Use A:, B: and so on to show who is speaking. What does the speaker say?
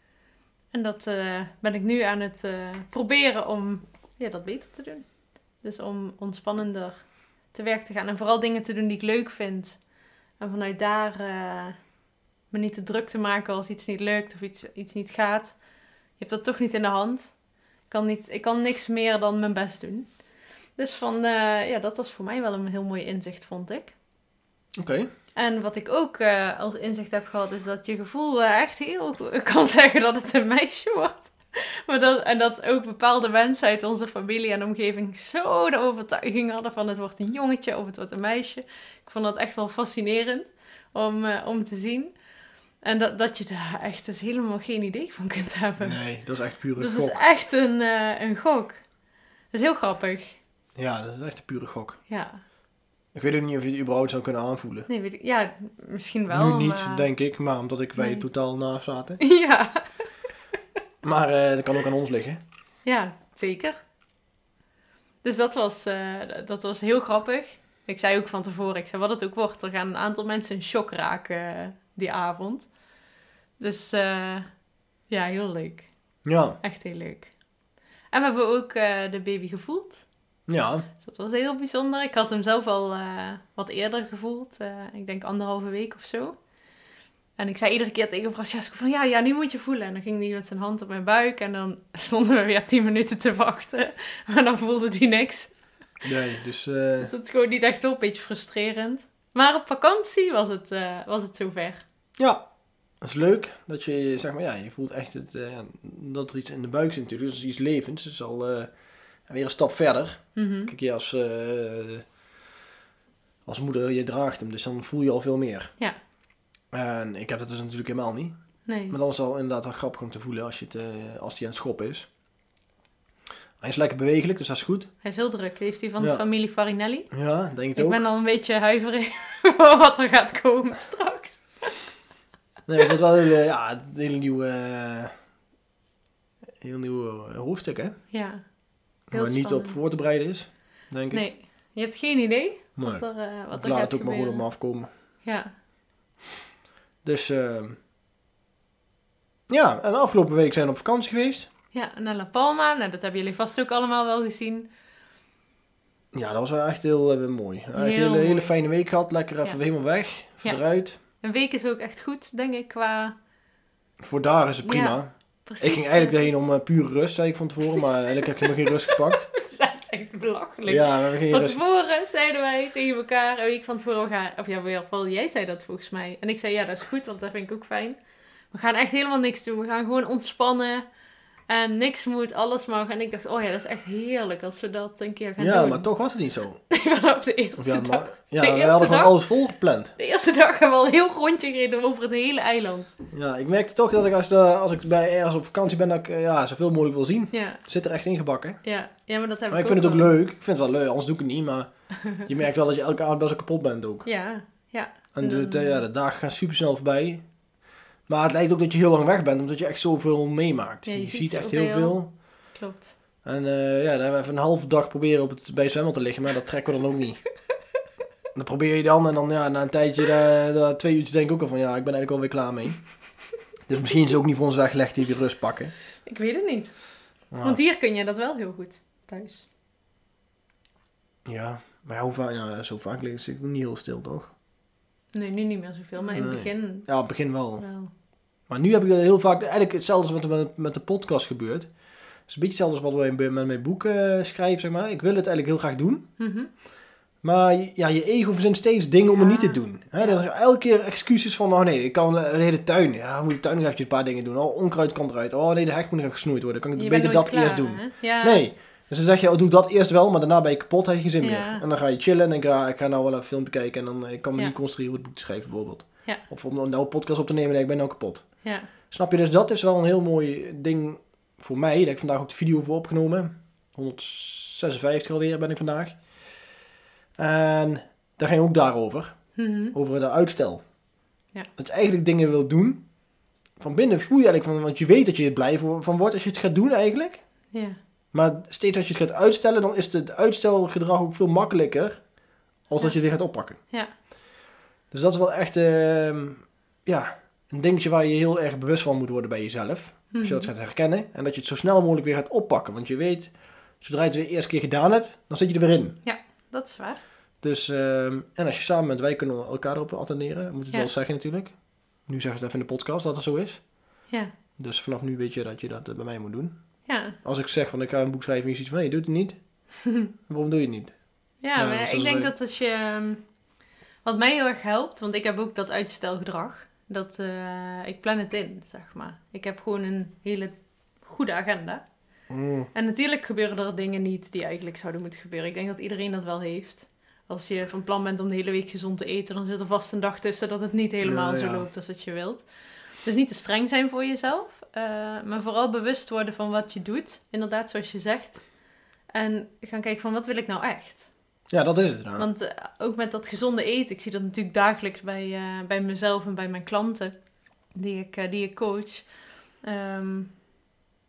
A: En dat eh, ben ik nu aan het eh, proberen om ja, dat beter te doen. Dus om ontspannender te werk te gaan. En vooral dingen te doen die ik leuk vind. En vanuit daar eh, me niet te druk te maken als iets niet lukt of iets, iets niet gaat. Je hebt dat toch niet in de hand. Ik kan, niet, ik kan niks meer dan mijn best doen. Dus van, eh, ja, dat was voor mij wel een heel mooi inzicht, vond ik.
B: Oké.
A: En wat ik ook eh, als inzicht heb gehad, is dat je gevoel eh, echt heel ik kan zeggen dat het een meisje wordt. Maar dat, en dat ook bepaalde mensen uit onze familie en omgeving zo de overtuiging hadden van het wordt een jongetje of het wordt een meisje. Ik vond dat echt wel fascinerend om, eh, om te zien. En dat, dat je daar echt dus helemaal geen idee van kunt hebben.
B: Nee, dat is echt pure
A: dat
B: gok.
A: is echt een, eh, een gok. Dat is heel grappig.
B: Ja, dat is echt een pure gok.
A: Ja,
B: Ik weet ook niet of je het überhaupt zou kunnen aanvoelen.
A: nee, weet ik- ja misschien wel.
B: nu niet,
A: maar-
B: denk ik, maar omdat ik wij
A: Nee.
B: totaal naast zaten.
A: Ja.
B: Maar eh, dat kan ook aan ons liggen.
A: Ja, zeker. Dus dat was, eh, d- dat was heel grappig. Ik zei ook van tevoren, ik zei wat het ook wordt, er gaan een aantal mensen in shock raken eh, die avond. Dus eh, ja, heel leuk.
B: Ja,
A: Echt heel leuk. En we hebben ook eh, de baby gevoeld.
B: ja,
A: Dus dat was heel bijzonder. Ik had hem zelf al eh, wat eerder gevoeld. eh, ik denk anderhalve week of zo. En ik zei iedere keer tegen Francesco van ja, ja, nu moet je voelen. En dan ging hij met zijn hand op mijn buik. En dan stonden we weer tien minuten te wachten. Maar dan voelde hij niks.
B: nee, dus eh,
A: Dus dat is gewoon niet echt op. Beetje frustrerend. Maar op vakantie was het, eh, was het zover.
B: ja, dat is leuk dat je, zeg maar, ja, je voelt echt het, eh, dat er iets in de buik zit natuurlijk, dus iets levends, dus al eh, weer een stap verder.
A: Mhm.
B: Kijk, je als, eh, als moeder, je draagt hem, dus dan voel je al veel meer.
A: Ja.
B: En ik heb dat dus natuurlijk helemaal niet.
A: Nee.
B: Maar dan is het al inderdaad wel grappig om te voelen als, je het, eh, als die aan het schoppen is. Hij is lekker bewegelijk, dus dat is goed.
A: Hij is heel druk. Heeft hij van
B: Ja.
A: de familie Farinelli.
B: Ja, denk het
A: Ik
B: ook.
A: ben al een beetje huiverig voor wat er gaat komen straks.
B: Nee, het wordt wel een hele, ja, een hele nieuwe, eh, heel nieuw eh, hoofdstuk, hè?
A: Ja. Heel
B: Waar niet op
A: spannend.
B: voor te bereiden is, denk ik.
A: Nee. Je hebt geen idee?
B: Maar
A: wat er, eh, wat
B: ik
A: er
B: laat
A: gaat
B: het ook maar gewoon op
A: gebeuren.
B: me afkomen.
A: Ja,
B: Dus, ehm, ja, en de afgelopen week zijn we op vakantie geweest.
A: ja, naar La Palma. Nou, dat hebben jullie vast ook allemaal wel gezien.
B: Ja, dat was wel echt heel eh, mooi. Echt een
A: Heel
B: hele,
A: mooi.
B: hele fijne week gehad. Lekker even
A: Ja.
B: helemaal weg, even
A: Ja.
B: eruit.
A: Een week is ook echt goed, denk ik, qua
B: Voor daar is het prima.
A: Ja, precies...
B: ik ging eigenlijk erheen om eh, puur rust, zei ik van tevoren. Maar eigenlijk heb ik helemaal geen rust gepakt.
A: Het is echt belachelijk.
B: Ja, we hebben geen
A: Van
B: rust.
A: tevoren zeiden wij tegen elkaar een week van tevoren we gaan... Of ja, in ieder geval, jij zei dat volgens mij. En ik zei, ja, dat is goed, want dat vind ik ook fijn. We gaan echt helemaal niks doen. We gaan gewoon ontspannen. En niks moet, alles mag. En ik dacht, oh ja, dat is echt heerlijk als we dat een keer gaan
B: Ja,
A: doen.
B: maar toch was het niet zo.
A: maar... op de eerste
B: Of ja,
A: dag.
B: maar, ja,
A: De
B: we
A: eerste
B: hadden gewoon
A: dag?
B: alles volgepland.
A: De eerste dag hebben we al heel rondje gereden over het hele eiland.
B: Ja, ik merkte toch dat ik als, de- als ik bij ergens op vakantie ben, dat ik eh, ja, zoveel mogelijk wil zien.
A: Ja,
B: Zit er echt ingebakken.
A: ja, ja maar dat heb
B: Maar ik
A: ik
B: vind het ook
A: wel.
B: leuk. Ik vind het wel leuk, anders doe ik het niet. Maar je merkt wel dat je elke avond best wel kapot bent ook.
A: Ja, ja.
B: En de, de-
A: Mm.
B: ja, de dagen gaan super snel voorbij. Maar het lijkt ook dat je heel lang weg bent, omdat je echt zoveel meemaakt.
A: Ja,
B: je,
A: je
B: ziet,
A: ziet
B: echt
A: zoveel.
B: heel veel.
A: Klopt.
B: En eh, ja, dan hebben we even een halve dag proberen op het, bij het zwembad te liggen, maar dat trekken we dan ook niet. Dan probeer je dan en dan ja, na een tijdje, eh, na twee uurtjes denk ik ook al van ja, ik ben eigenlijk alweer klaar mee. Dus misschien is het ook niet voor ons weggelegd die rust pakken.
A: Ik weet het niet.
B: Ja.
A: Want hier kun je dat wel heel goed thuis.
B: Ja, maar ja, hoe vaak, ja, zo vaak liggen ze niet heel stil toch?
A: Nee, nu niet meer zoveel, maar in het
B: Nee.
A: begin
B: Ja, op het begin wel.
A: wel.
B: Maar nu heb ik dat heel vaak, eigenlijk hetzelfde als wat er met, met de podcast gebeurt. Het is een beetje hetzelfde als wat we bij- met mijn boek eh, schrijven, zeg maar. Ik wil het eigenlijk heel graag doen.
A: Mhm.
B: Maar je- ja, je ego verzint steeds dingen om het
A: Ja.
B: niet te doen. Hè, dat er elke keer excuses van, oh nee, ik kan eh, de hele tuin. Ja, ik moet de tuin nog even een paar dingen doen. Oh, onkruid kan eruit. Oh nee, de hek moet nog even gesnoeid worden. Kan ik
A: Je bent
B: beter
A: nooit
B: dat
A: klaar,
B: eerst doen?
A: hè? Ja.
B: Nee. Dus dan zeg je, oh, doe dat eerst wel, maar daarna ben je kapot, heb je geen zin
A: Ja.
B: meer. En dan ga je chillen en denk je, ah, ik ga nou wel een filmpje kijken en dan eh, ik kan me
A: Ja.
B: niet concentreren op het boek te schrijven bijvoorbeeld.
A: Ja.
B: Of om nou een podcast op te nemen en ik ben nou kapot.
A: Ja.
B: Snap je? Dus dat is wel een heel mooi ding voor mij. Dat ik vandaag ook de video voor opgenomen. 156 alweer ben ik vandaag. En daar ging ook daarover.
A: Mhm.
B: Over dat uitstel.
A: Ja.
B: Dat je eigenlijk dingen wil doen. Van binnen voel je eigenlijk van, want je weet dat je er blij voor- van wordt als je het gaat doen eigenlijk.
A: ja.
B: Maar steeds als je het gaat uitstellen, dan is het uitstelgedrag ook veel makkelijker. Als
A: Ja.
B: dat je het weer gaat oppakken.
A: Ja.
B: Dus dat is wel echt ehm, ja, een dingetje waar je heel erg bewust van moet worden bij jezelf. Als je dat
A: Mhm.
B: gaat herkennen en dat je het zo snel mogelijk weer gaat oppakken. Want je weet, zodra je het weer eerst keer gedaan hebt, dan zit je er weer in.
A: Dat is waar.
B: Dus, ehm, en als je samen bent, wij kunnen elkaar erop attenderen. Moet het
A: Ja.
B: wel zeggen natuurlijk. Nu zeggen ze het even in de podcast dat het zo is.
A: Ja.
B: Dus vanaf nu weet je dat je dat eh, bij mij moet doen.
A: Ja.
B: Als ik zeg van ik ga een boek schrijven en je ziet van nee, je doet het niet. Waarom doe je het niet?
A: Ja,
B: Ja, dus
A: maar
B: dat
A: ik
B: is
A: denk
B: leuk.
A: dat als je... ehm, Wat mij heel erg helpt, want ik heb ook dat uitstelgedrag. Dat eh, ik plan het in, zeg maar. Ik heb gewoon een hele goede agenda.
B: Mm.
A: En natuurlijk gebeuren er dingen niet die eigenlijk zouden moeten gebeuren. Ik denk dat iedereen dat wel heeft. Als je van plan bent om de hele week gezond te eten, dan zit er vast een dag tussen dat het niet helemaal
B: Ja,
A: zo
B: ja.
A: loopt als dat je wilt. Dus niet te streng zijn voor jezelf, eh, maar vooral bewust worden van wat je doet. Inderdaad, zoals je zegt. En gaan kijken van wat wil ik nou echt?
B: Ja, dat is het. nou.
A: Want eh, ook met dat gezonde eten, ik zie dat natuurlijk dagelijks bij, eh, bij mezelf en bij mijn klanten die ik, eh, die ik coach. Ehm,